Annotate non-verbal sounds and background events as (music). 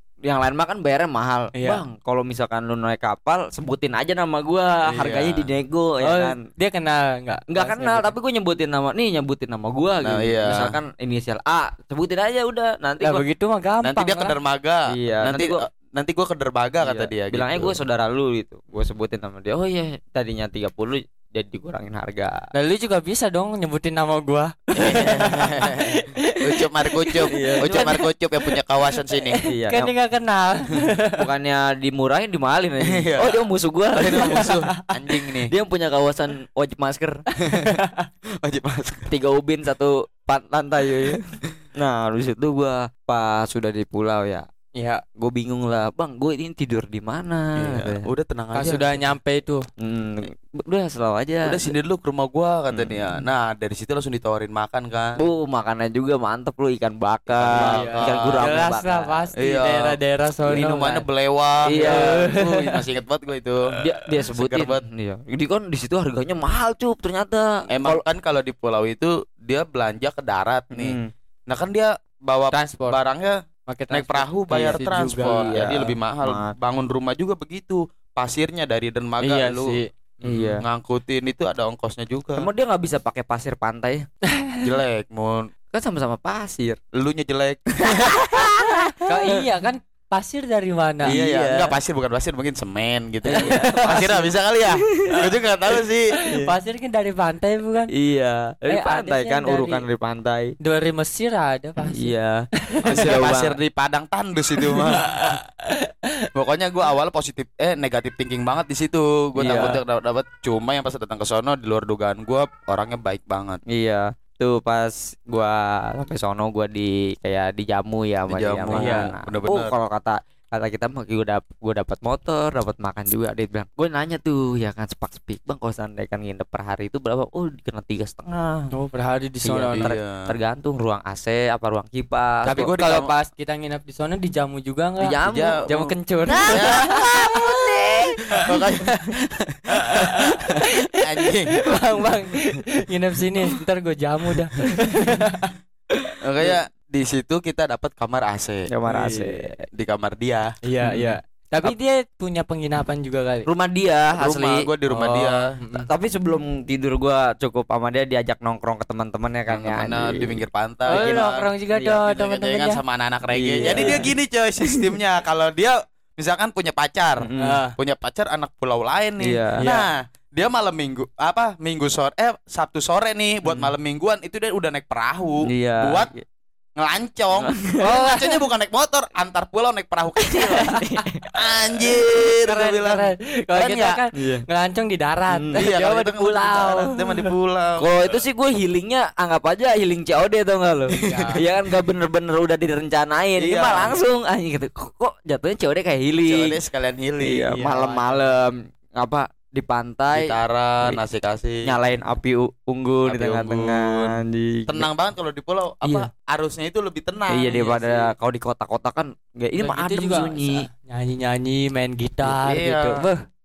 yang lain mah kan bayarnya mahal Iya. bang kalau misalkan lu naik kapal sebutin aja nama Iya. gua harganya dinego ya Oh, kan dia kenal nggak? gitu. nggak Pas kenal nyebutin. tapi gue nyebutin nama nih nyebutin nama gua Nah, gitu iya. misalkan inisial A sebutin aja udah nanti Lah gua begitu mah gampang. kan. nanti dia ke lah. dermaga Iya, nanti eh, nanti gua- nanti gue ke dermaga kata Iya, dia bilangnya gitu. gue saudara lu gitu gue sebutin nama dia oh iya tadinya 30 jadi dikurangin (laughs) harga Lah, lu juga bisa dong nyebutin nama gua. ucup markucup ucup markucup yang punya kawasan sini iya kan dia nggak kenal. bukannya dimurahin dimahalin aja. Iya. oh (laughs) dia musuh gua Ini musuh anjing nih dia yang punya kawasan wajib masker (laughs) wajib masuk tiga ubin satu pan- lantai ya, ya. nah habis itu gua pas sudah di pulau ya Iya, gue bingung lah bang gue ini tidur di mana Iya. katanya. udah tenang pas aja sudah nyampe itu. Hmm, udah selalu aja udah sini dulu ke rumah gua kata Hmm. dia nah dari situ langsung ditawarin makan kan bu makannya juga mantep lu ikan bakar Iya. ikan gurame Ah, Jelas lah bakar pasti Iya. daerah-daerah sono. minumannya kan. belewang Iya. Uy, masih inget banget gue itu dia dia sebutin Segar banget. iya jadi kan di situ harganya mahal cup ternyata emang kan kalau di pulau itu dia belanja ke darat Kalau- nih Hmm. nah kan dia bawa transport. barangnya Pakai naik transport. perahu Iya bayar sih transport juga, jadi iya. lebih mahal Mahal. bangun rumah juga begitu pasirnya dari dermaga Iya lu sih. iya ngangkutin itu ada ongkosnya juga emang dia nggak bisa pakai pasir pantai jelek mun kan sama-sama pasir lu jelek Kau iya kan pasir dari mana? iya ya iya. enggak pasir bukan pasir mungkin semen gitu ya (laughs) pasir lah bisa kali ya gue juga nggak tahu sih Pasir kan dari pantai bukan? (laughs) iya dari Eh, ada pantai sih kan yang dari- urukan dari pantai Dari Mesir ada pasir. iya pasir Jauh pasir banget. di padang tandus itu mah pokoknya gue awal positif eh negatif thinking banget di situ gue Iya. takutnya dapat dapat cuma yang pas datang ke sono di luar dugaan gue orangnya baik banget Iya, tuh pas gua sampai sono gua di kayak dijamu ya sama dia Dijamu, sama- iya, nah, bener-bener. Oh, kalau kata kata kita mah gua dap, gua dapat motor, dapat makan juga dia bilang. Gua nanya tuh ya kan sepak sepik Bang kalau seandainya kan nginep per hari itu berapa? Oh, kena tiga setengah. Oh, per hari di sono. Iya, Ter- ter- Tergantung ruang AC apa ruang kipas. Tapi Atau gua kalau dijamu- pas kita nginap di sono dijamu juga enggak? Dijamu. Jamu kencur. (laughs) Ya. Pokoknya- anjing (laughs) bang, bang. Nginap sini, ntar gue jamu dah. makanya di situ kita dapat kamar AC Kamar AC. di kamar dia Iya, iya. Tapi dia punya penginapan juga kali. Rumah dia rumah asli. gue di rumah Oh, dia mm-mm. Tapi sebelum tidur gua cukup sama dia diajak nongkrong ke teman-temannya kan ya. mana anjing. di pinggir Oh, pantai lu gitu. nongkrong juga Iya, dong Kita temen-temennya. jajan sama anak-anak reggae. Iya. Jadi dia gini coy (laughs) sistemnya. Kalau dia misalkan punya pacar, Mm-mm. Ah. punya pacar anak pulau lain nih. Iya. Nah, dia malam minggu apa minggu sore eh sabtu sore nih buat Mm. Hmm. malam mingguan itu dia udah naik perahu Iya. buat (laughs) ngelancong oh ngelancongnya bukan naik motor antar pulau naik perahu kecil anjir gua Keren, bilang keren. Kalau Keren kita nggak? kan Iya. ngelancong di darat. Hmm, iya Dia kalau mah di kita kan pulau. darat, dia mah di pulau Kalau itu sih gue healingnya anggap aja healing COD tau gak (laughs) lo? Iya. Iya kan gak bener-bener udah direncanain. Ini Iya. mah langsung anjing gitu. Kok, kok jatuhnya COD kayak healing? Coba deh sekalian healing Iya, malam-malam apa di pantai gitaran asik asik nyalain api u- unggul di Api tengah-tengah anjing. tenang banget kalau di pulau apa arusnya itu lebih tenang Iya daripada sih. kalau di kota-kota kan nggak ini Udah mah gitu adem juga sunyi. sa- Nyanyi-nyanyi, main gitar Iya. gitu. Beuh,